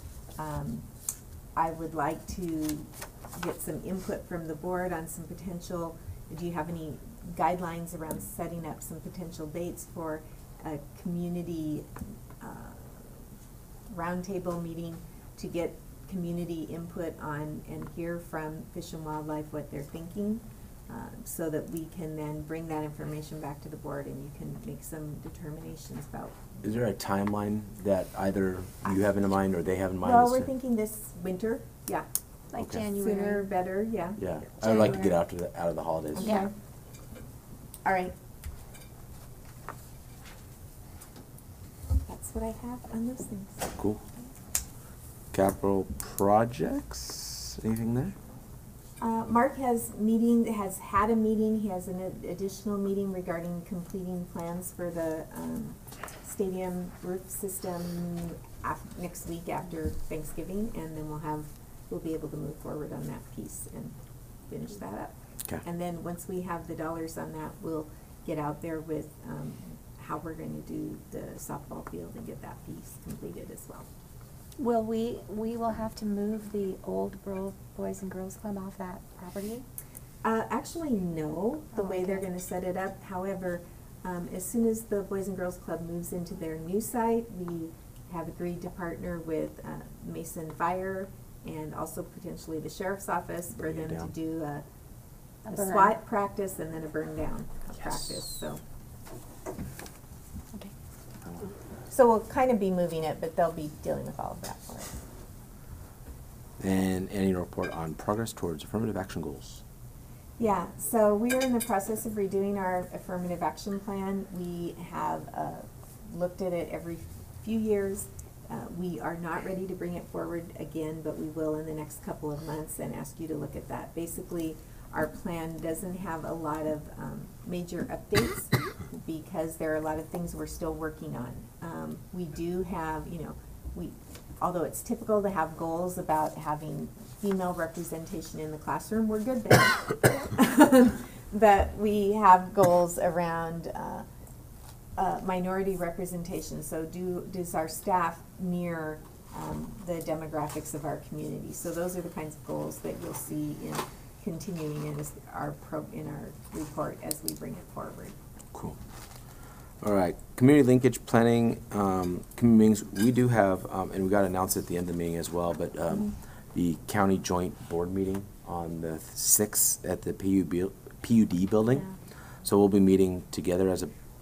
Um, I would like to get some input from the board on some potential, do you have any guidelines around setting up some potential dates for a community uh, roundtable meeting to get community input on and hear from Fish and Wildlife what they're thinking? uh, So that we can then bring that information back to the board and you can make some determinations about. Is there a timeline that either you have in mind or they have in mind? Well, as we're to- thinking this winter, yeah. Like Okay. Sooner, January. better, yeah. Yeah, I would like to get January. after the, out of the holidays. Okay. Yeah. All right. That's what I have on those things. Cool. Capital projects, anything there? Uh, Mark has meeting, has had a meeting, he has an ad- additional meeting regarding completing plans for the, um, stadium roof system af- next week after Thanksgiving, and then we'll have, we'll be able to move forward on that piece and finish that up. 'Kay. And then, once we have the dollars on that, we'll get out there with, um, how we're gonna do the softball field and get that piece completed as well. Will we, we will have to move the old Bro- Boys and Girls Club off that property? Uh, actually, no, the Oh, way they're okay. gonna set it up, however, um, as soon as the Boys and Girls Club moves into their new site, we have agreed to partner with, uh, Mason Fire and also potentially the Sheriff's Office for Bring them it to down. do a, A a burn. SWAT practice and then a burn down uh, Yes. practice, so. Okay. So we'll kind of be moving it, but they'll be dealing with all of that for us. And annual report on progress towards affirmative action goals. Yeah, so we are in the process of redoing our affirmative action plan. We have uh, looked at it every few years. Uh, We are not ready to bring it forward again, but we will in the next couple of months and ask you to look at that. Basically, our plan doesn't have a lot of um, major updates because there are a lot of things we're still working on. Um, We do have, you know, we, although it's typical to have goals about having female representation in the classroom, we're good there. But we have goals around uh, uh, minority representation, so do, does our staff mirror um, the demographics of our community? So those are the kinds of goals that you'll see in continuing in this- our, pro- in our report as we bring it forward. Cool. All right, community linkage planning, um, community meetings, we do have, um, and we got announced at the end of the meeting as well, but, Mm-hmm. um, the county joint board meeting on the sixth at the PU buil- PUD building. Yeah. So we'll be meeting together as a,